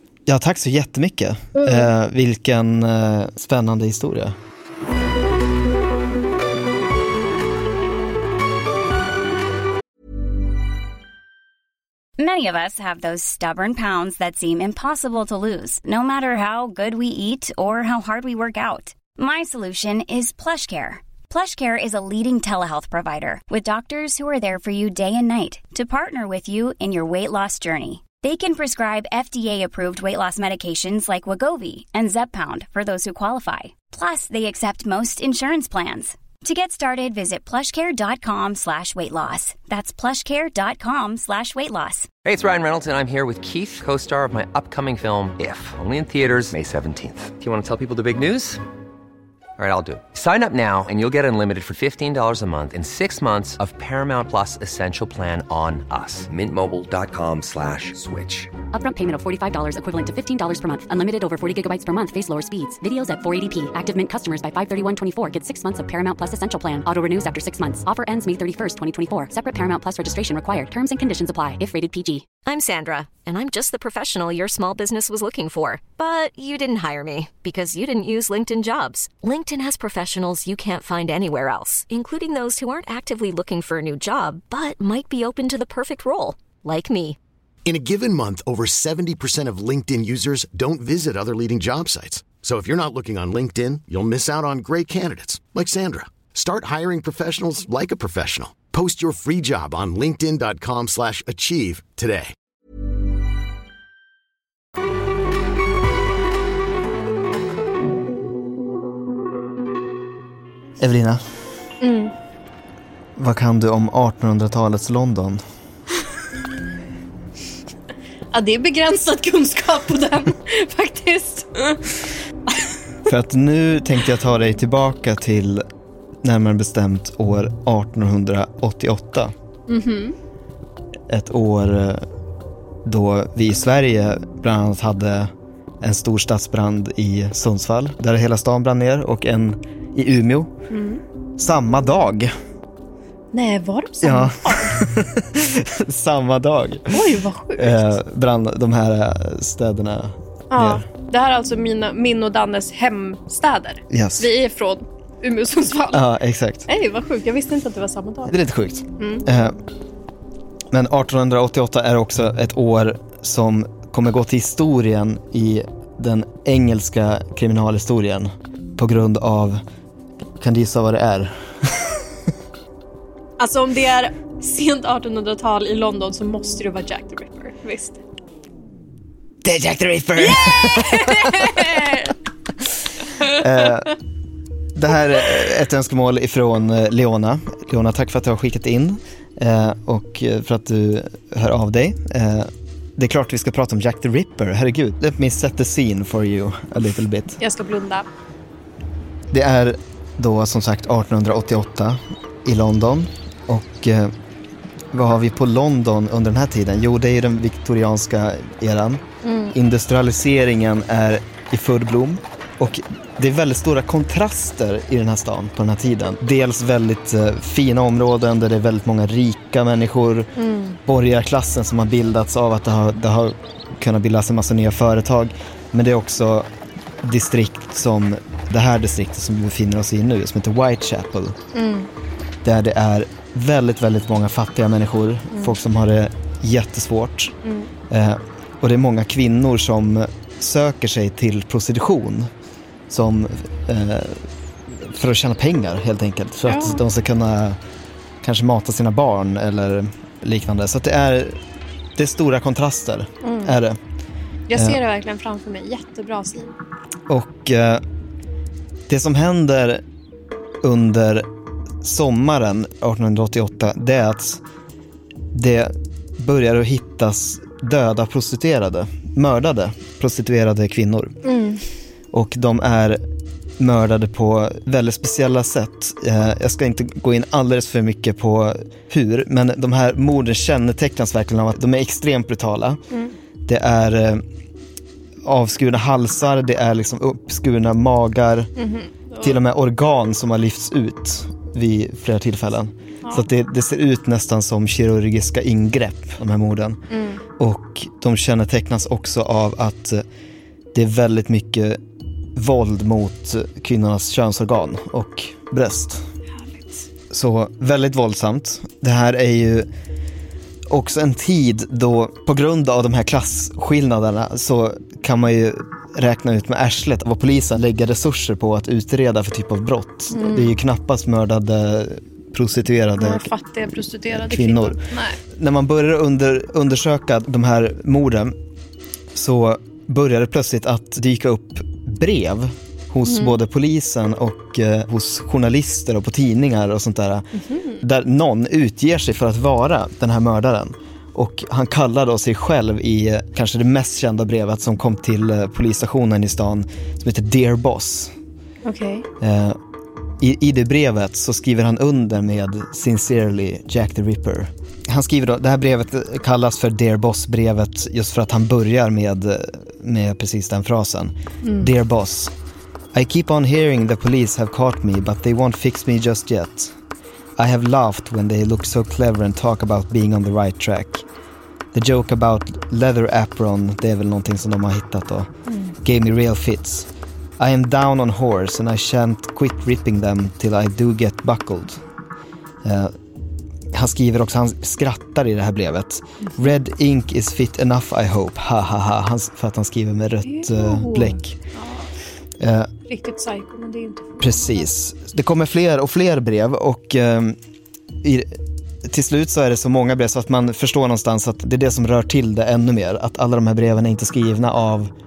Ja, tack så jättemycket. Eh, vilken eh, spännande historia. Many of us have those stubborn pounds that seem impossible to lose, no matter how good we eat or how hard we work out. My solution is PlushCare. PlushCare is a leading telehealth provider with doctors who are there for you day and night to partner with you in your weight loss journey. They can prescribe FDA-approved weight loss medications like Wagovi and Zepbound for those who qualify. Plus, they accept most insurance plans. To get started, visit plushcare.com slash weight loss. That's plushcare.com slash weight loss. Hey, it's Ryan Reynolds, and I'm here with Keith, co star of my upcoming film, If, only in theaters, May 17th. Do you want to tell people the big news? All right, I'll do it. Sign up now and you'll get unlimited for $15 a month in six months of Paramount Plus Essential Plan on us. Mintmobile.com slash switch. Upfront payment of $45 equivalent to $15 per month. Unlimited over 40 gigabytes per month. Face lower speeds. Videos at 480p. Active Mint customers by 531.24 get six months of Paramount Plus Essential Plan. Auto renews after six months. Offer ends May 31st, 2024. Separate Paramount Plus registration required. Terms and conditions apply if rated PG. I'm Sandra, and I'm just the professional your small business was looking for. But you didn't hire me because you didn't use LinkedIn jobs. LinkedIn has professionals you can't find anywhere else, including those who aren't actively looking for a new job but might be open to the perfect role, like me. In a given month, over 70% of LinkedIn users don't visit other leading job sites. So if you're not looking on LinkedIn, you'll miss out on great candidates like Sandra. Start hiring professionals like a professional. Post your free job on linkedin.com/achieve today. Evelina, vad kan du om 1800-talets London? Ja, det är begränsad kunskap på den faktiskt. För att nu tänkte jag ta dig tillbaka till närmare bestämt år 1888. Ett år eh, då vi i Sverige bland annat hade en stor stadsbrand i Sundsvall där hela stan brann ner och en i Umeå. Samma dag. Nej, var de samma? Ja. Samma dag Oj, vad sjukt. eh, brann de här eh, städerna ja. ner. Det här är alltså mina, min och Dannes hemstäder. Yes. Vi är från Umeå Sundsvall. Ja, exakt. Nej, vad sjukt. Jag visste inte att det var samma dag. Det är lite sjukt. Eh, Men 1888 är också ett år som kommer gå till historien i den engelska kriminalhistorien på grund av, kan du gissa vad det är? Alltså om det är sent 1800-tal i London så måste det vara Jack the Ripper. Visst. Det är Jack the Ripper! Eh, det här är ett önskemål ifrån eh, Leona. Leona, tack för att du har skickat in eh, och för att du hör av dig. Det är klart vi ska prata om Jack the Ripper, herregud. Let me set the scene for you a little bit. Jag ska blunda. Det är då som sagt 1888 i London och eh, vad har vi på London under den här tiden? Jo, det är ju den viktorianska eran. Mm. Industrialiseringen är i full blom och det är väldigt stora kontraster i den här stan på den här tiden. Dels väldigt eh, fina områden där det är väldigt många rika människor. Mm. Borgarklassen som har bildats av att det har, det har kunnat bildas en massa nya företag. Men det är också distrikt som det här distriktet som vi befinner oss i nu, som heter Whitechapel. Mm. Där det är väldigt, väldigt många fattiga människor, mm. folk som har det jättesvårt. Mm. Eh, och det är många kvinnor som söker sig till prostitution som, eh, för att tjäna pengar helt enkelt. För ja. att de ska kunna kanske mata sina barn eller liknande. Så det är, det är stora kontraster. Mm. Är det. Jag ser det verkligen framför mig. Jättebra syn. Och eh, det som händer under sommaren 1888 det är att det börjar att hittas döda prostituerade, mördade prostituerade kvinnor. Mm. Och de är mördade på väldigt speciella sätt. Eh, jag ska inte gå in alldeles för mycket på hur, men de här morden kännetecknas verkligen av att de är extremt brutala. Mm. Det är eh, avskurna halsar, det är liksom uppskurna magar, mm. till och med organ som har lyfts ut vid flera tillfällen. Ja. Så det, det, ser ut nästan som kirurgiska ingrepp, de här morden. Mm. Och de kännetecknas också av att det är väldigt mycket våld mot kvinnornas könsorgan och bröst. Så väldigt våldsamt. Det här är ju också en tid då, på grund av de här klasskillnaderna, så kan man ju räkna ut med arslet vad polisen lägger resurser på att utreda för typ av brott. Mm. Det är ju knappast mördade prostituerade, ja, fattiga prostituerade kvinnor. kvinnor. När man börjar under, undersöka de här morden så börjar det plötsligt att dyka upp brev hos mm. både polisen och eh, hos journalister och på tidningar och sånt där. Mm. Där någon utger sig för att vara den här mördaren. Och han kallar då sig själv i eh, kanske det mest kända brevet som kom till eh, polisstationen i stan som heter Dear Boss. Okay. Eh, i, I det brevet så skriver han under med Sincerely Jack the Ripper. Han skriver då, det här brevet kallas för Dear Boss-brevet just för att han börjar med, med precis den frasen. Mm. Dear Boss, I keep on hearing the police have caught me but they won't fix me just yet. I have laughed when they look so clever and talk about being on the right track. The joke about leather apron, det är väl någonting som de har hittat då, mm. gave me real fits. I am down on horse and I shan't quit ripping them till I do get buckled. Uh, han skriver också, han skrattar i det här brevet. Red ink is fit enough I hope, ha ha ha, han, för att han skriver med rött uh, bläck. Uh, Riktigt psycho, men det är inte... Precis. Det kommer fler och fler brev och uh, i, till slut så är det så många brev så att man förstår någonstans att det är det som rör till det ännu mer. Att alla de här breven är inte skrivna av